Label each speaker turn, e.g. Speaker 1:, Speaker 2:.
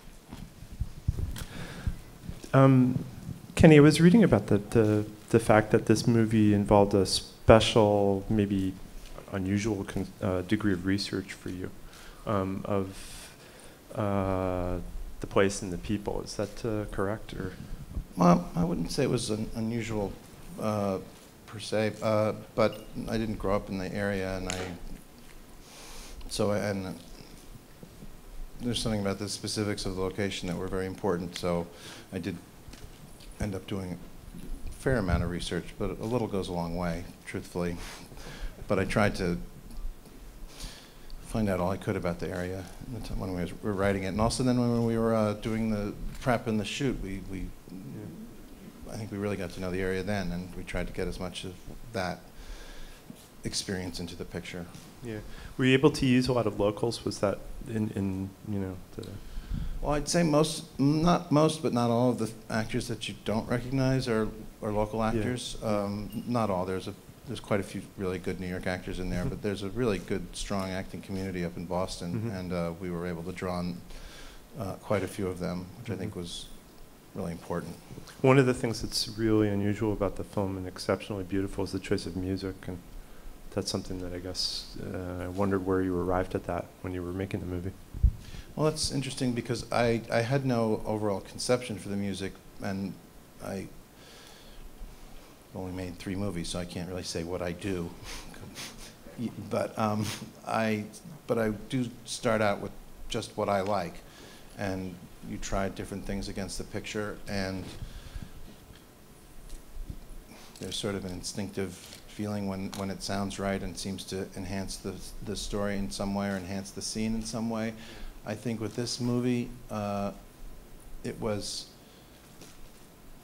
Speaker 1: Um, Kenny, I was reading about the, the, the fact that this movie involved a special, maybe unusual con- uh, degree of research for you um, of uh, the place and the people. Is that uh, correct? Or
Speaker 2: Well, I wouldn't say it was un- unusual uh, per se, uh, but I didn't grow up in the area, and I so I, and there's something about the specifics of the location that were very important. So I did end up doing a fair amount of research, but a little goes a long way, truthfully. But I tried to find out all I could about the area when we were writing it, and also then when we were uh, doing the prep and the shoot, we, we I think we really got to know the area then, and we tried to get as much of that experience into the picture.
Speaker 1: yeah, were you able to use a lot of locals? Was that in, in you know the
Speaker 2: Well, I'd say most, not most, but not all of the actors that you don't recognize are, are local actors. Um, not all. There's a there's quite a few really good New York actors in there,
Speaker 1: Mhm.
Speaker 2: but there's a really good, strong acting community up in Boston,
Speaker 1: Mhm.
Speaker 2: and uh, we were able to draw on uh, quite a few of them, which I think
Speaker 1: Mhm.
Speaker 2: was really important.
Speaker 1: One of the things that's really unusual about the film and exceptionally beautiful is the choice of music, and that's something that I guess uh, I wondered where you arrived at that when you were making the movie.
Speaker 2: Well, that's interesting because I, I had no overall conception for the music, and I only made three movies, so I can't really say what I do. But um, I but I do start out with just what I like, and you try different things against the picture, and there's sort of an instinctive feeling when, when it sounds right and seems to enhance the, the story in some way or enhance the scene in some way. I think with this movie, uh, it was.